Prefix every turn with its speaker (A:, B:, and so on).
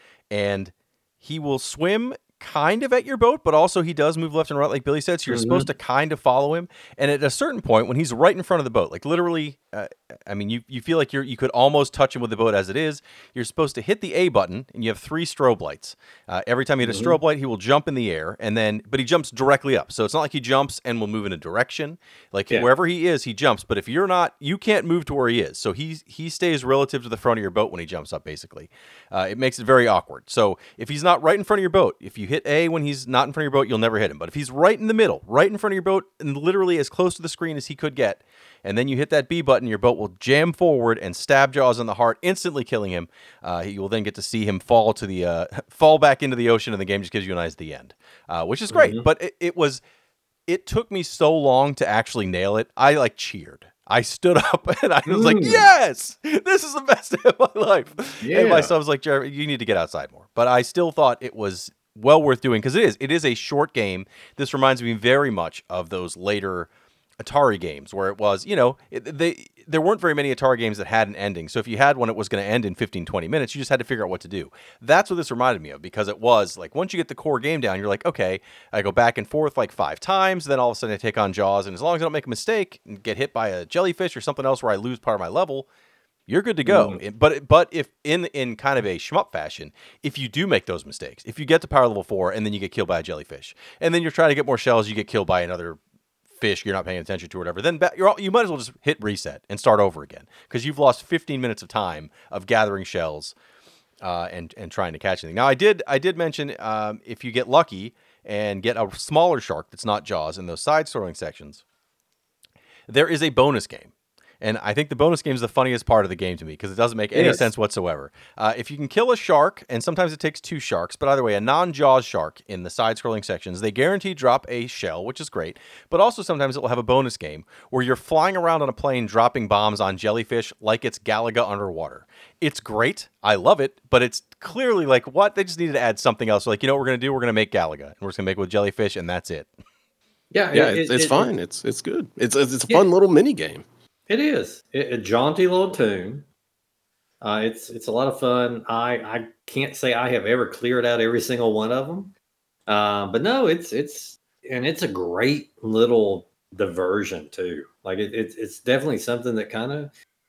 A: and he will swim kind of at your boat, but also he does move left and right, like Billy said. So you're mm-hmm. supposed to kind of follow him. And at a certain point, when he's right in front of the boat, like literally, uh, I mean, you, you feel like you're you could almost touch him with the boat as it is. You're supposed to hit the A button, and you have three strobe lights. Uh, every time you hit mm-hmm. a strobe light, he will jump in the air, and then but he jumps directly up. So it's not like he jumps and will move in a direction. Like yeah. wherever he is, he jumps. But if you're not, you can't move to where he is. So he he stays relative to the front of your boat when he jumps up. Basically, uh, it makes it very awkward. So if he's not right in front of your boat, if you hit A when he's not in front of your boat, you'll never hit him. But if he's right in the middle, right in front of your boat, and literally as close to the screen as he could get, and then you hit that B button, your boat will jam forward and stab Jaws in the heart, instantly killing him. Uh, you will then get to see him fall to the uh, fall back into the ocean, and the game just gives you an eyes the end, uh, which is great. Mm-hmm. But it, it was it took me so long to actually nail it. I like cheered. I stood up and I was mm. like, "Yes, this is the best day of my life." Yeah. And my son was like, "Jeremy, you need to get outside more." But I still thought it was well worth doing because it is. It is a short game. This reminds me very much of those later Atari games where it was, you know, it, they there weren't very many Atari games that had an ending. So if you had one, it was going to end in 15, 20 minutes. You just had to figure out what to do. That's what this reminded me of because it was like once you get the core game down, you're like, okay, I go back and forth like five times. Then all of a sudden I take on Jaws. And as long as I don't make a mistake and get hit by a jellyfish or something else where I lose part of my level, you're good to go. Mm. But but if in in kind of a shmup fashion, if you do make those mistakes, if you get to power level four and then you get killed by a jellyfish, and then you're trying to get more shells, you get killed by another fish you're not paying attention to or whatever, then you're all, you might as well just hit reset and start over again because you've lost 15 minutes of time of gathering shells uh, and and trying to catch anything. Now I did I did mention um, if you get lucky and get a smaller shark that's not Jaws in those side scrolling sections, there is a bonus game And I think the bonus game is the funniest part of the game to me because it doesn't make any sense whatsoever. Uh, if you can kill a shark, and sometimes it takes two sharks, but either way, a non Jaws shark in the side scrolling sections, they guarantee drop a shell, which is great. But also sometimes it will have a bonus game where you're flying around on a plane dropping bombs on jellyfish like it's Galaga underwater. It's great. I love it, but it's clearly like, what? They just needed to add something else. Like, you know what we're going to do? We're going to make Galaga, and we're just going to make it with jellyfish, and that's it.
B: Yeah,
C: Yeah,
B: it-
C: it's,
B: it-
C: it's
B: it-
C: fine. It's it's good. It's it's, it's a
B: Yeah.
C: fun little mini game.
B: It is it, a jaunty little tune. Uh, it's it's a lot of fun. I I can't say I have ever cleared out every single one of them, uh, but no, it's it's and it's a great little diversion too. Like it, it's it's definitely something that kind of